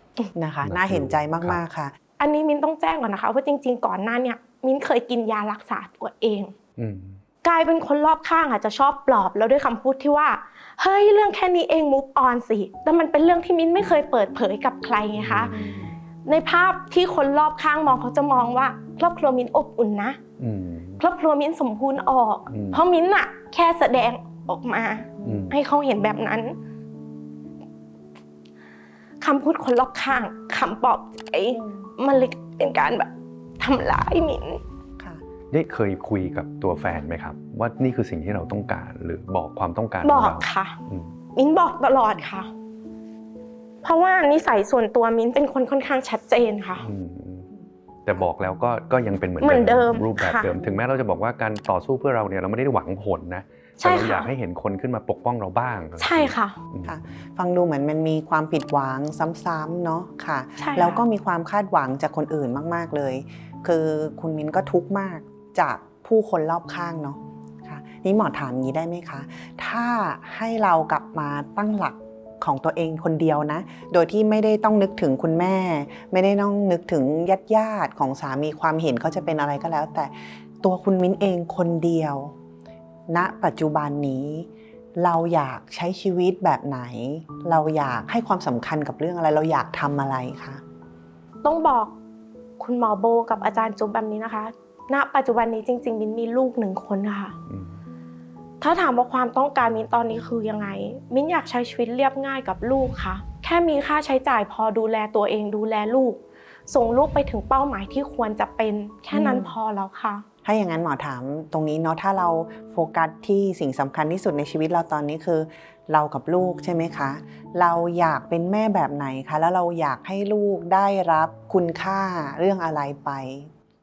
นะคะ น่าเห็นใจมากๆค่ะ อันนี้มิ้นต้องแจ้งก่อนนะคะว่าจริง ๆ ก่อนหน้าเนี่ยมิ้นเคยกินยารักษาตัวเองอืมกลายเป็นคนรอบข้างอาจจะชอบปลอบแล้วด้วยคำพูดที่ว่าเฮ้ยเรื่องแค่นี้เอง move on สิแต่มันเป็นเรื่องที่มิ้นไม่เคยเปิดเผยกับใครไงคะในภาพที่คนรอบข้างมองเขาจะมองว่า ครอบครัวมิ้นอบอุ่นนะอืมครอบครัวมิ้นสมบูรณ์ออกอืมเพราะมิ้นอะแค่แสดง ออกมาอืมให้เขาเห็นแบบนั้นคำพูดคนรอบข้างคำปลอบใจมันเลยเป็นการแบบทำร้ายมิ้นค่ะได้เคยคุยกับตัวแฟนไหมครับ ว่านี่คือสิ่งที่เราต้องการหรือบอกความต้องการขบองอกเราค่ะอืมมิ้นบอกตลอดค่ะ เพราะว่านิสัยส่วนตัวมิ้นเป็นคนค่อนข้างชัดเจนค่ะอืมแต่บอกแล้วก็ก็ยังเป็นเหมือนเหมือนเดิมรูปแบบค่ะเดิม ถึงแม้เราจะบอกว่าการต่อสู้เพื่อเราเนี่ยเราไม่ได้หวังผลนะใช่ แต่เราอยากค่ะให้เห็นคนขึ้นมาปกป้องเราบ้าง ใช่ค่ะอืมค่ะ ฟังดูเหมือนมันมีความผิดหวังซ้ำๆเนาะค่ะใช่ค่ะ แล้วก็มีความคาดหวังจากคนอื่นมากๆเลย คือคุณมิ้นก็ทุกข์มากจากผู้คนรอบข้างเนาะค่ะ นี่หมอถามงี้ได้ไหมคะ ถ้าให้เรากลับมาตั้งหลักของตัวเองคนเดียวนะ โดยที่ไม่ได้ต้องนึกถึงคุณแม่ ไม่ได้ต้องนึกถึงญาติญาติๆของสามีความเห็นเขาจะเป็นอะไรก็แล้ว แต่ตัวคุณมิ้นเองคนเดียว ณปัจจุบันนี้ เราอยากใช้ชีวิตแบบไหน เราอยากให้ความสำคัญกับเรื่องอะไร เราอยากทำอะไรคะต้องบอกคุณหมอโบกับอาจารย์จุ๊บแบบนี้นะคะ ณ ปัจจุบันนี้จริง ๆ มินมีลูกหนึ่งคนค่ะอืมถ้าถามว่าความต้องการมินตอนนี้คือยังไง มินอยากใช้ชีวิตเรียบง่ายกับลูกค่ะ แค่มีค่าใช้จ่ายพอดูแลตัวเองดูแลลูก ส่งลูกไปถึงเป้าหมายที่ควรจะเป็น แค่นั้นอืมพอแล้วค่ะ ถ้าอย่างนั้นหมอถามตรงนี้เนาะถ้าเราโฟกัสที่สิ่งสำคัญที่สุดในชีวิตเราตอนนี้คือ เรากับลูกใช่ไหมคะ เราอยากเป็นแม่แบบไหนคะ แล้วเราอยากให้ลูกได้รับคุณค่าเรื่องอะไรไป